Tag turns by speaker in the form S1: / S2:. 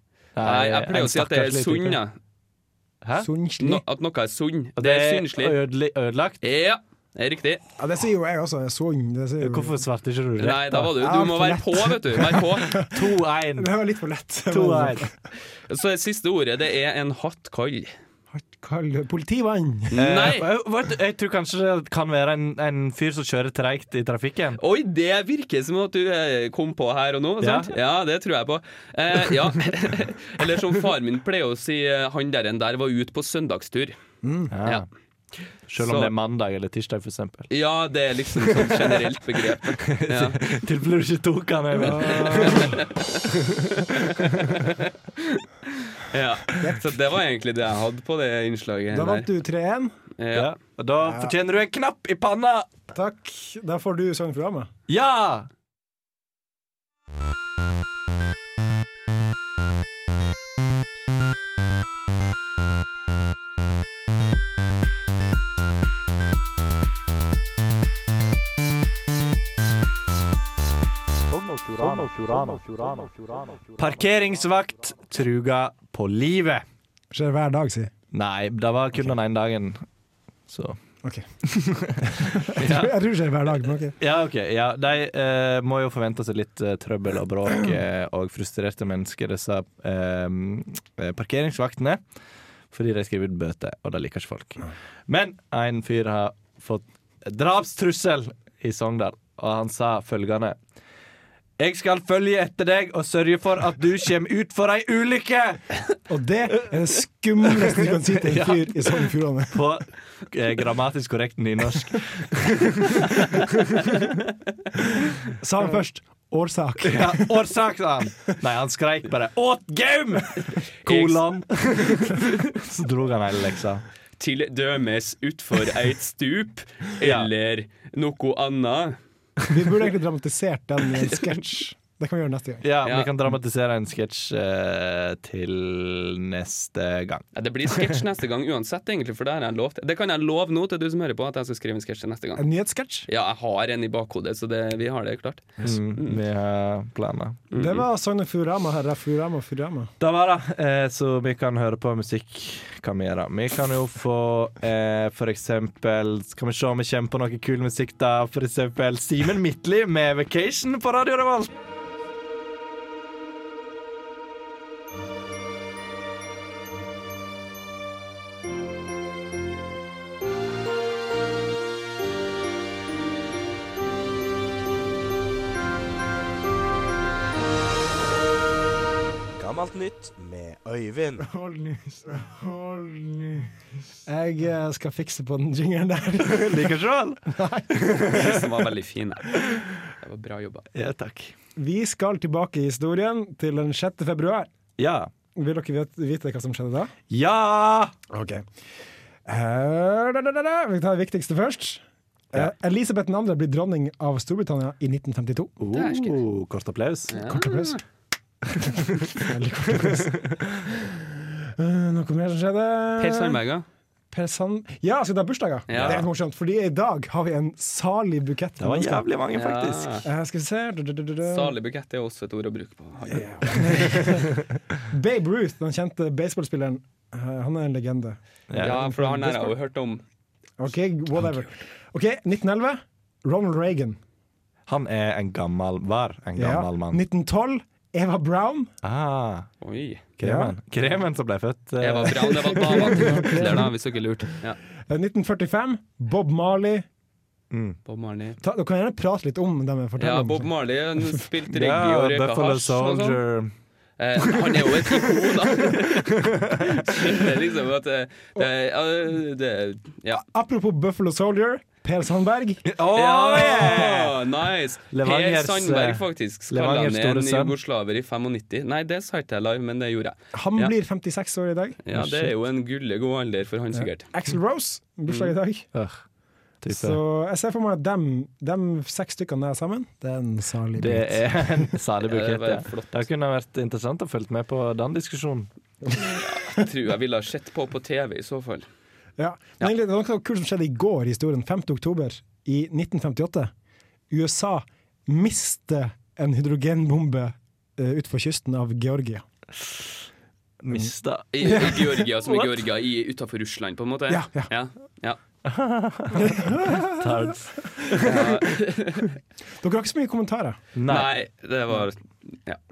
S1: Nei, jeg pleier å si at det er sund, ja.
S2: Hæ?
S3: Sunnslig.
S1: No, at noe er sunn.
S2: At
S1: Det er
S2: det er
S1: synslig.
S2: ødele- ødelagt?
S1: Ja, det er riktig.
S3: Ja, det sier jo jeg også. Sund. Det sier jo...
S2: Hvorfor svarte ikke du rett?
S1: Nei, da var du,
S3: Ja,
S1: du må
S3: for
S1: være
S3: lett.
S1: på, vet du. Vær på.
S2: 2-1.
S3: Det var litt for lett.
S1: Så det siste ordet, det er en hatt kall.
S3: Kall politivann.
S2: Eh, jeg, vet du, jeg tror kanskje det kan være en, en fyr som kjører treigt i trafikken.
S1: Oi, det virker som at du eh, kom på her og nå.
S2: Ja.
S1: Sant? Ja, det tror jeg på. Eh, ja. Eller som far min pleier å si, eh, han der en der var ute på søndagstur.
S2: Ja.
S1: Ja.
S2: Selv om
S1: Så-
S2: det er mandag eller tirsdag, for eksempel.
S1: Ja, det er liksom sånn generelt begrep. Ja.
S2: Tilfelle du ikke tok han, Øyvind.
S1: ja. Så det var egentlig det jeg hadde på det innslaget.
S3: Da vant
S1: der.
S3: du 3-1.
S1: Ja.
S2: Og da fortjener du en knapp i panna!
S3: Takk. Da får du sang fra meg.
S2: Ja! Parkeringsvakt truga på livet.
S3: Skjer hver dag, si.
S2: Nei, det var kun den ene dagen. Så
S3: OK. Jeg
S2: Ja.
S3: tror jeg tror det skjer hver dag, men OK.
S2: Ja, ok. Ja, de eh, må jo forvente seg litt eh, trøbbel og bråk eh, og frustrerte mennesker, disse eh, eh, parkeringsvaktene. Fordi de skriver ut bøter, og det liker ikke folk. Men en fyr har fått drapstrussel i Sogndal, og han sa følgende Jeg skal følge etter deg og sørge for at du kommer ut for ei ulykke!
S3: Og det er det skumleste du kan si til
S2: Ja.
S3: en fyr i Sogn og Fjordane.
S2: På eh, grammatisk korrekt nynorsk.
S3: Sa han først årsak.
S2: Ja, årsak, sa han. Nei, han skreik bare 'Åt gaum!' Kolon. Så dro han hele leksa.
S1: Til dømes utfor eit stup eller noe annet.
S3: Vi burde egentlig dramatisert den i en sketsj. Det kan vi gjøre neste gang.
S2: Ja, Vi kan dramatisere en sketsj eh, til neste gang.
S1: Ja, det blir sketsj neste gang uansett, egentlig, for det har jeg lovt. Det kan jeg love nå til du som hører på, at jeg skal skrive en sketsj til neste gang.
S3: En nyhetssketsj.
S1: Ja, jeg har en i bakhodet, så det, vi har det klart.
S2: Mm, vi har planer.
S3: Det var Sogn og Fjordane her. Fjordane og Fjordane.
S2: Da var det. Eh, så vi kan høre på musikk. Kan vi gjøre. Vi kan jo få eh, for eksempel Skal vi se om vi kommer på noe kul musikk, da? For eksempel Simen Midtly med 'Vacation' på Radio Revolt.
S4: Gammelt nytt med Øyvind.
S3: Hold nys. Hold nys. Jeg eh, skal fikse på den jingeren der.
S2: Liker sjøl.
S1: Som var veldig fin. Det var bra jobba.
S2: Ja, takk.
S3: Vi skal tilbake i historien til den 6. februar.
S2: Ja.
S3: Vil dere vite, vite hva som skjedde da?
S2: Ja!
S3: Ok. Eh, da, da, da, da. Vi tar det viktigste først. Eh, Elisabeth 2. blir dronning av Storbritannia i 1952.
S2: Oh, kort applaus.
S3: Kort applaus. Veldig kort applaus. Eh, noe mer som skjedde?
S1: Per Sandberga.
S3: Per Sand... Ja, skal vi ta bursdager?
S1: Ja.
S3: Det er morsomt, fordi i dag har vi en salig bukett.
S1: Det var
S3: mennesker.
S1: jævlig mange, faktisk.
S3: Eh, skal vi se Du, du, du, du, du.
S1: Salig bukett er også et ord å bruke på.
S3: Babe Ruth, den kjente baseballspilleren, eh, han er en legende.
S1: Ja, for han her har jeg jo hørt om.
S3: OK, whatever. Ok, 1911. Ronald Reagan.
S2: Han er en gammel Var en gammel
S3: Ja.
S2: mann.
S3: 1912. Eva Brown.
S2: Ah.
S1: Oi.
S2: Kremen. Kremen som ble født. eh,
S1: Eva Braun, det var dama til Hitler, da, hvis dere lurte. Ja.
S3: Eh, 1945. Bob Marley.
S1: Bob Marley.
S3: Ta, dere kan gjerne prate litt om dem jeg forteller
S1: Ja,
S3: om.
S1: Bob Marley han spilte reggae
S2: Ja,
S1: og røyka
S2: Buffalo
S1: hasj og
S2: Soldier.
S1: sånn. Eh, han er jo et ikon, da. Så det er liksom at eh, det, er- ja, det er- Ja.
S3: Apropos Buffalo Soldier. Per Sandberg.
S1: Ja, nice! Per
S3: Levangers,
S1: Sandberg, faktisk. Skalla
S3: Levangers
S1: ned
S3: store
S1: en
S3: sønn.
S1: jugoslaver i 95. Nei, det sa ikke jeg live, men det gjorde jeg.
S3: Han
S1: ja.
S3: blir 56 år i dag.
S1: ja, det er jo en gulle god alder for han, sikkert.
S3: Axel Rose,
S1: Mm.
S3: bursdag i dag. Så jeg ser for meg at dem, dem seks stykkene der sammen, det er en salig
S2: Det
S3: bit.
S2: er en salig
S1: Ja, det
S2: bukett.
S1: var
S2: Ja,
S1: flott.
S2: det kunne vært interessant å følge med på den diskusjonen.
S1: Jeg tror jeg ville ha sett på på TV i så fall.
S3: Ja. Men egentlig, det var noe kult som skjedde i går i historien. 5. oktober i 1958. USA mister en hydrogenbombe eh, utenfor kysten av Georgia.
S2: Mista
S1: I, i Georgia som i Georgia utafor Russland, på en måte?
S2: Ja, ja.
S1: ja.
S2: Tards.
S1: Ja.
S3: Dere har ikke så mye kommentarer.
S1: Nei, det var Ja.